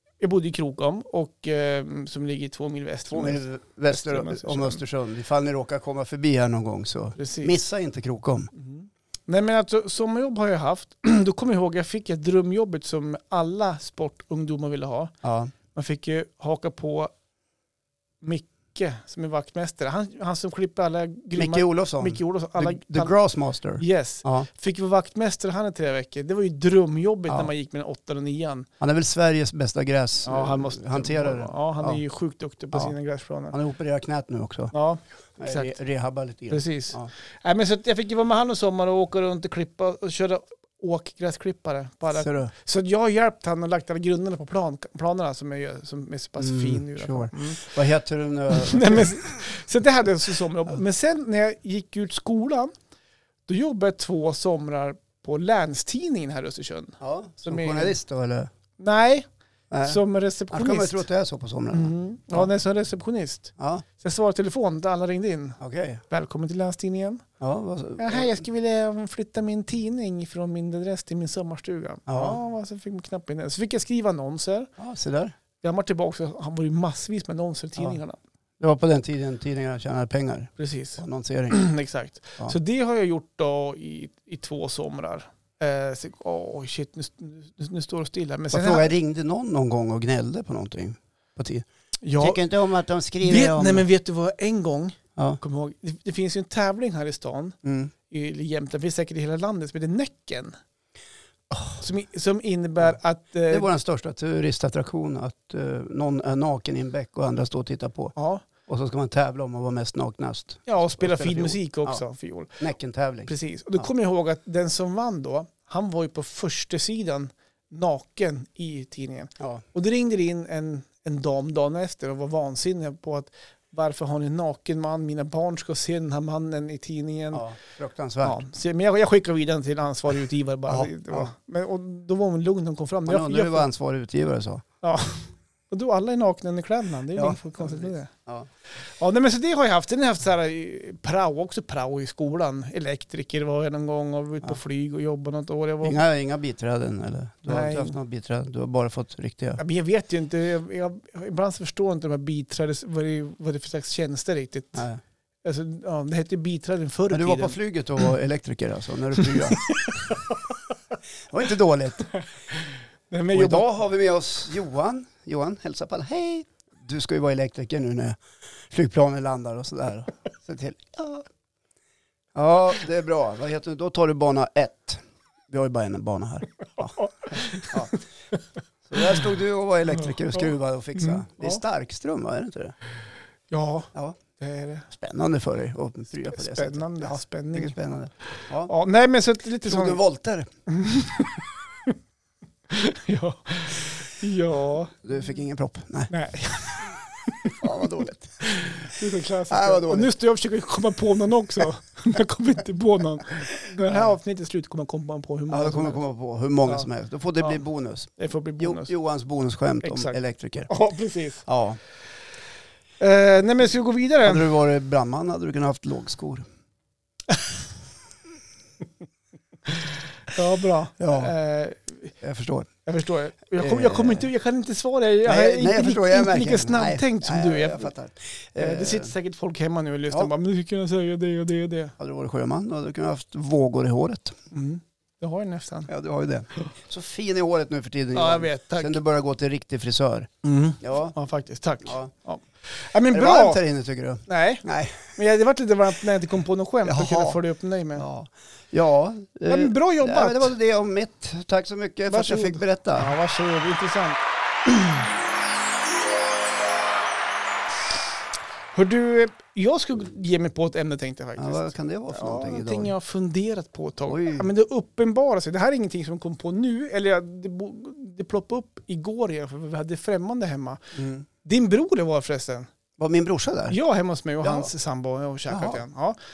Jag bodde i Krokom, och, eh, som ligger två mil väster. Två mil väster om Östersund, ifall ni råkar komma förbi här någon gång så Precis. missa inte Krokom. Mm. Nej men alltså sommarjobb har jag haft. Då kommer jag ihåg jag fick ett drömjobbet som alla sportungdomar ville ha. Ja. Man fick ju haka på Micke som är vaktmästare. Han, han som klipper alla grymma... Micke Olofsson? Micke Olofsson. Alla, the, the alla, Grassmaster. yes. Ja. Fick vara vaktmästare han i tre veckor. Det var ju drömjobbigt Ja. när man gick mellan åttan och nian. Han är väl Sveriges bästa Ja, han måste... gräshanterare. Ja, han är Eh, Ja. ju sjukt duktig på Ja. sina gräsplaner. Han har opererat knät nu också. Ja, Re, exakt. rehabbar lite grann. precis. Ja. Nej, men så att jag fick ju vara med han och sommar och åka runt och klippa och köra åkgräsklippare på alla Ser du? Så att jag har hjälpt han och lagt alla grunderna på plan, planerna som, jag gör, som är så pass Mm, fin nu. sure. Mm. Vad heter du nu? Nej, men, så det hade jag som sommarjobb. Men sen när jag gick ut skolan, då jobbade jag två somrar på Länstidningen här i Östersund. ja, som är- journalist då eller? Nej, Nej. som Annars Äh. kan man ju receptionist. tro att det är så på somrarna. Mm. Ja, Ja. nej, som receptionist. Ja, Så jag svarade i telefon där alla ringde in. okej. Välkommen till Länstidningen. Ja, vad, Ja, hej, jag skulle vilja um, flytta min tidning från min adress till min sommarstuga. Ja, Ja. så fick man knappt in det. Så fick jag skriva annonser. ja, se där. Jag var tillbaka och han var ju massvis med annonser i Ja. tidningarna. Det var på den tiden tidningarna tjänade pengar Precis. på annonsering. Exakt. Ja. Så det har jag gjort då i, i två somrar. Eh, så, åh shit, nu, nu, nu står det stilla. Men Sen, fråga, ringde någon någon gång och gnällde på någonting? På tid. ja, Tycker inte om att de skriver vet, om... nej men vet du vad, en gång, Ja. kom ihåg, det, det finns ju en tävling här i stan, Mm. i i Jämtland, det finns säkert i hela landet, som heter Näcken. Som, i- som innebär att... eh, Det är vår största turistattraktion att eh, någon är naken i en bäck och andra står och tittar på. ja, Och så ska man tävla om att vara mest naknast. ja, och spela Och spela fin fiol. musik också, fiol. Näckentävling. Precis, och då Ja. kommer jag ihåg att den som vann då, han var ju på första sidan naken i tidningen. Ja. Och det ringde in en, en dam dagen efter och var vansinnig på att varför har ni en naken man? Mina barn ska se den här mannen i tidningen. Ja. ja, fruktansvärt. så, men jag, jag skickar vidare den till ansvarig utgivare bara. Ja, Det var- ja. Men, och då var hon lugn när hon kom fram. Man Jag- undrar jag- hur vad ansvarig utgivare sa. och då alla är nakna under kläderna. Det är ju Ja, inget konstigt med det. Ja. Ja, nej, men så det har jag haft. Sen har jag haft så här, eh, prao också, prao i skolan. Elektriker var jag någon gång och var ute på Ja. flyg och jobbade något år. Jag, var, Inga, inga biträden eller? Du har Nej. inte haft några biträden, du har bara fått riktiga. Ja, men jag vet ju inte, jag, jag, ibland så förstår jag inte de här biträdes, vad det, vad det är för slags tjänster riktigt. Nej. Alltså, ja, det hette ju biträden förr i Men du tiden. var på flyget och var elektriker alltså, när du pryade. det var inte dåligt. Nej, Och men jag jobbade- idag har vi med oss Johan. Johan, hälsa på alla. Hej! Du ska ju vara elektriker nu när flygplanen landar och sådär. Se till. Ja. ja, det är bra. Vad heter det? Då tar du bana ett. Vi har ju bara en bana här. Ja. Ja. Så där stod du och var elektriker och skruvade och Mm, fixade. Det är ja. starkström, va? Är det inte det? Ja, Ja. det är det. Spännande för dig att prya på det sättet. Spännande, ja, Mycket spänning. spännande. Ja. Ja, nej men så att lite Slog du sån... volter? Ja. ja, Du fick ingen propp? Nej. nej. Fan vad dåligt. Det är så klassiskt. Nej, vad dåligt. och nu står jag och försöker komma på någon också. Men jag kommer inte på någon. När det här avsnittet är slut kommer jag komma på hur många Ja, då kommer som jag komma på hur många Ja. som helst. Då får det Ja. bli bonus. helst. Det får bli Jo, bonus. Johans bonusskämt om Exakt. elektriker. Ja, precis. Ja. Eh, nej men ska vi gå vidare? Hade du varit brandman hade du kunnat haft lågskor. Ja, bra. Ja. Eh. Eh, Jag förstår. Jag förstår. Jag, kom, jag, kommer inte, jag kan inte svara. Jag är inte, lika- inte märker. lika snabbtänkt som nej, du nej, är. Jag, fattar. Eh, Eh, Det sitter säkert folk hemma nu och lyssnar ja. och bara, men du kunde säga det och det och det. Hade du varit sjöman då hade du kunnat haft vågor i håret. Mm. Det har jag nästan. Ja, du har ju det. Så fin i håret nu för tiden Ja, jag vet. Tack. Mm. Sen du börjar gå till riktig frisör. Mm. Ja. Ja, faktiskt. Tack. Ja. ja. men Är det bra! varmt här inne tycker du? Nej, Nej. men jag, det vart lite varmt när jag inte kom på något skämt och Jaha. kunde följa upp dig med. Ja. Ja. Ja. eh, men bra jobbat! ja, men det var det om mitt. Tack så mycket för att jag Varsågod. fick berätta. Ja, varsågod. Intressant. Hör du, jag skulle ge mig på ett ämne tänkte jag Ja, faktiskt. vad kan det vara för någonting ja, någonting idag? jag har funderat på ett tag. Oj. Ja, men det uppenbarar sig. Det här är ingenting som kom på nu, eller jag- det, bo- det ploppade upp igår igen för vi hade främmande hemma. Mm. Din bror det var förresten. Var min brorsa där? Jag hemma hos mig och Ja. hans sambo och käkat Jaha. igen. Ja.